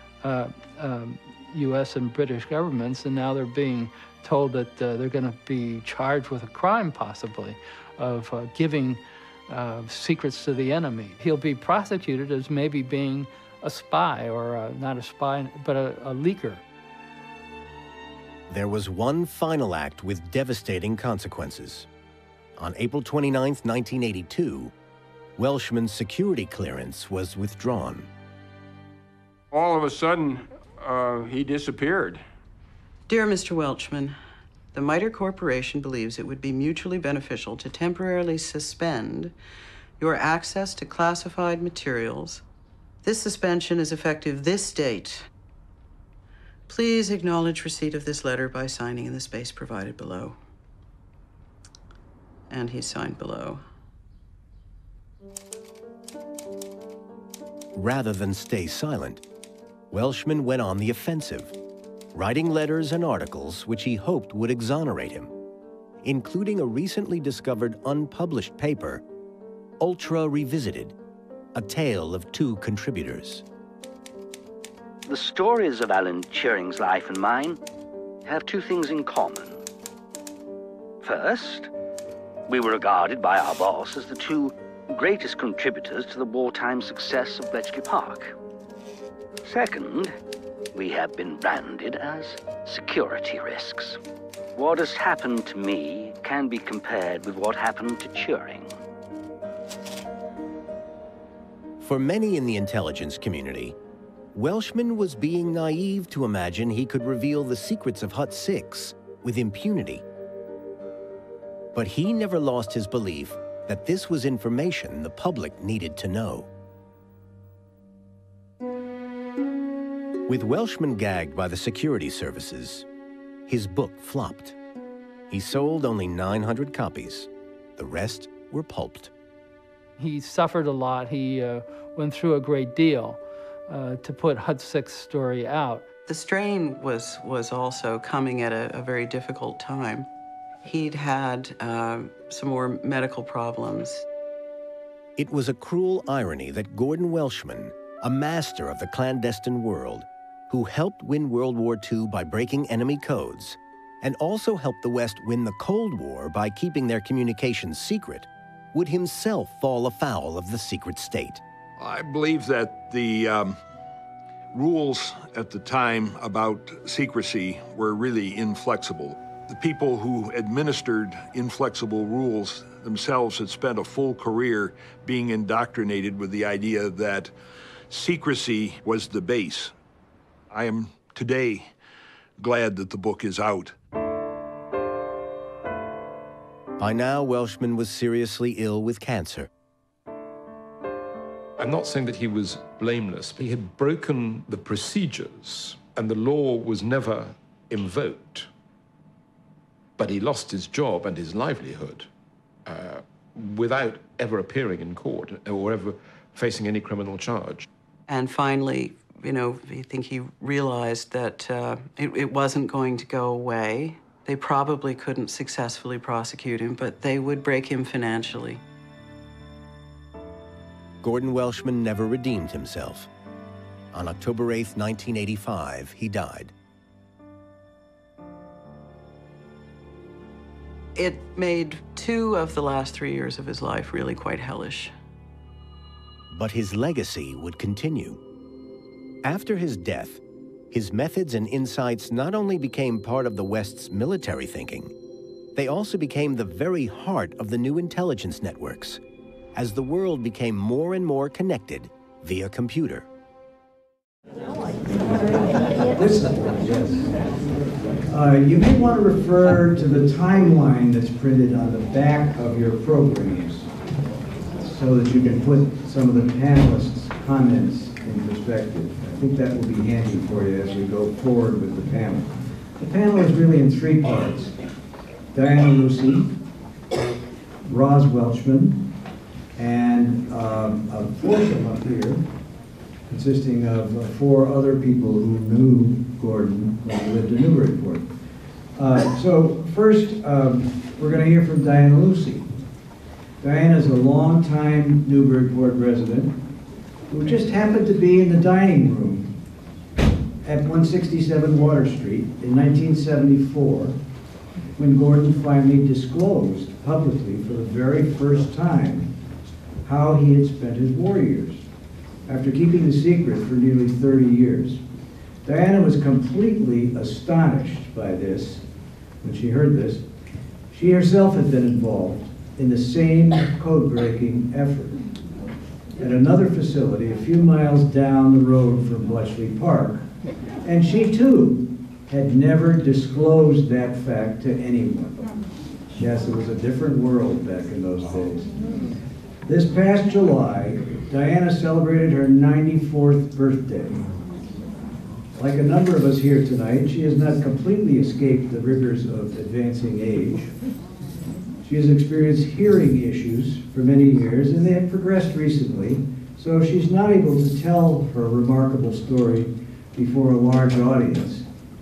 uh, um, U.S. and British governments, and now they're being told that uh, they're going to be charged with a crime, possibly, of uh, giving uh, secrets to the enemy. He'll be prosecuted as maybe being a spy, or a, not a spy, but a, a leaker. There was one final act with devastating consequences. On April 29, 1982, Welchman's security clearance was withdrawn. All of a sudden, uh, he disappeared. Dear Mr. Welchman, the MITRE Corporation believes it would be mutually beneficial to temporarily suspend your access to classified materials. This suspension is effective this date. Please acknowledge receipt of this letter by signing in the space provided below. And he signed below. Rather than stay silent, Welchman went on the offensive, writing letters and articles which he hoped would exonerate him, including a recently discovered unpublished paper, Ultra Revisited, a tale of two contributors. The stories of Alan Turing's life and mine have two things in common. First, we were regarded by our boss as the two greatest contributors to the wartime success of Bletchley Park. Second, we have been branded as security risks. What has happened to me can be compared with what happened to Turing. For many in the intelligence community, Welchman was being naive to imagine he could reveal the secrets of Hut 6 with impunity. But he never lost his belief that this was information the public needed to know. With Welchman gagged by the security services, his book flopped. He sold only 900 copies. The rest were pulped. He suffered a lot. He uh, went through a great deal uh, to put Hut 6 story out. The strain was, was also coming at a, a very difficult time. He'd had uh, some more medical problems. It was a cruel irony that Gordon Welchman, a master of the clandestine world, who helped win World War II by breaking enemy codes, and also helped the West win the Cold War by keeping their communications secret, would himself fall afoul of the secret state. I believe that the um, rules at the time about secrecy were really inflexible. The people who administered inflexible rules themselves had spent a full career being indoctrinated with the idea that secrecy was the base. I am today glad that the book is out. By now, Welchman was seriously ill with cancer. I'm not saying that he was blameless. He had broken the procedures, and the law was never invoked. But he lost his job and his livelihood uh, without ever appearing in court or ever facing any criminal charge. And finally, you know, I think he realized that uh, it, it wasn't going to go away. They probably couldn't successfully prosecute him, but they would break him financially. Gordon Welchman never redeemed himself. On October 8, 1985, he died. It made two of the last three years of his life really quite hellish. But his legacy would continue. After his death, his methods and insights not only became part of the West's military thinking, they also became the very heart of the new intelligence networks as the world became more and more connected via computer. Uh, you may want to refer to the timeline that's printed on the back of your programs so that you can put some of the panelists' comments in perspective. I think that will be handy for you as we go forward with the panel. The panel is really in three parts. Diana Lucy, Roz Welchman, and um, a foursome up here consisting of uh, four other people who knew Gordon when he lived in Newburyport. Uh, so first, um, we're going to hear from Diana Lucy. Diana is a longtime Newburyport resident who just happened to be in the dining room at 167 Water Street in 1974 when Gordon finally disclosed publicly for the very first time how he had spent his war years. After keeping the secret for nearly 30 years, Diana was completely astonished by this when she heard this. She herself had been involved in the same code-breaking effort at another facility a few miles down the road from Bletchley Park, and she too had never disclosed that fact to anyone. Yes, it was a different world back in those days. This past July, Diana celebrated her 94th birthday. Like a number of us here tonight, she has not completely escaped the rigors of advancing age. She has experienced hearing issues for many years, and they have progressed recently, so she's not able to tell her remarkable story before a large audience.